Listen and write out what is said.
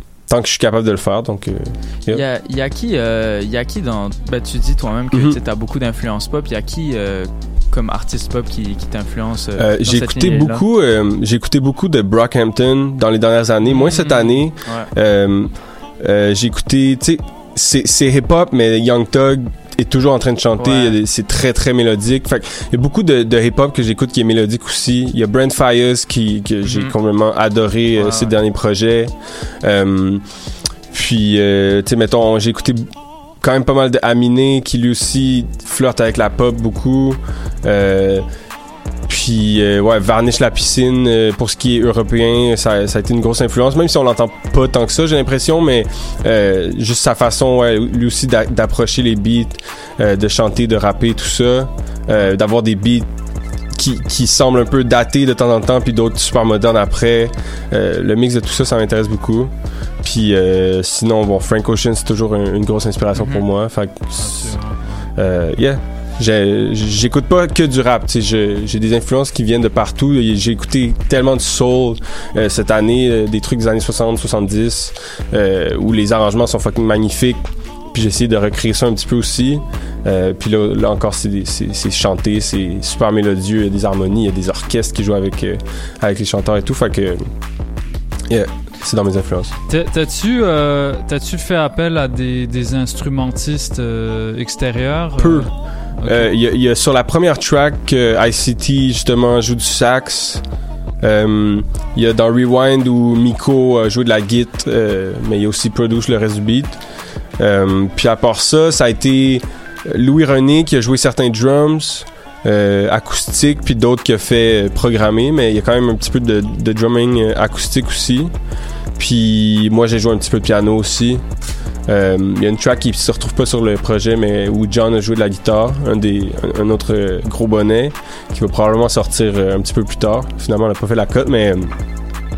tant que je suis capable de le faire. Donc, euh, Il yeah. y a, il y a qui, euh, y a qui dans. Ben, tu dis toi-même que Mhm. tu as beaucoup d'influence pop. Il y a qui euh, comme artiste pop qui, qui t'influence j'ai écouté beaucoup j'ai écouté beaucoup de Brockhampton dans les dernières années moins cette année Ouais. Euh, j'ai écouté tu sais c'est c'est hip hop mais Young Thug est toujours en train de chanter Ouais. C'est très très mélodique fait il y a beaucoup de, de hip hop que j'écoute qui est mélodique aussi il y a Brent Fires qui que j'ai Mhm. complètement adoré euh, ses derniers projets Euh, puis tu sais mettons j'ai écouté quand même pas mal de Aminé qui lui aussi flirte avec la pop beaucoup. Euh, puis euh, ouais, Varnish la piscine euh, pour ce qui est européen, ça, ça a été une grosse influence, même si on l'entend pas tant que ça, j'ai l'impression, mais euh, juste sa façon, ouais, lui aussi d'a- d'approcher les beats, de chanter, de rapper, tout ça, d'avoir des beats qui, qui semblent un peu datés de temps en temps, puis d'autres super modernes après. Le mix de tout ça, ça m'intéresse beaucoup. Puis sinon, bon, Frank Ocean, c'est toujours un- une grosse inspiration pour moi. Fait que, yeah. J'écoute pas que du rap, j'ai des influences qui viennent de partout. J'ai écouté tellement de soul euh, cette année, euh, des trucs des années 60, 70, euh, où les arrangements sont fucking magnifiques. Puis j'ai essayé de recréer ça un petit peu aussi. Euh, puis là, là encore, c'est chanté, c'est super mélodieux, il y a des harmonies, il y a des orchestres qui jouent avec, avec les chanteurs et tout. Fait que, yeah, c'est dans mes influences. T'as- T'as-tu euh, fait appel à des, des instrumentistes euh, extérieurs Peu. Euh, Euh, y, a- sur la première track, euh, ICT justement joue du sax. Euh, Il y a dans Rewind où Miko joue de la euh, mais il aussi Produce le reste du beat. Puis à part ça, ça a été Louis René qui a joué certains drums. acoustiques puis d'autres qui a fait programmer mais il y a quand même un petit peu de, drumming acoustique aussi puis moi j'ai joué un petit peu de piano aussi euh, Il y a une track qui se retrouve pas sur le projet, mais où John a joué de la guitare, un, des, un, un autre euh, gros bonnet, qui va probablement sortir euh, un petit peu plus tard. Finalement, on n'a pas fait la cote, mais,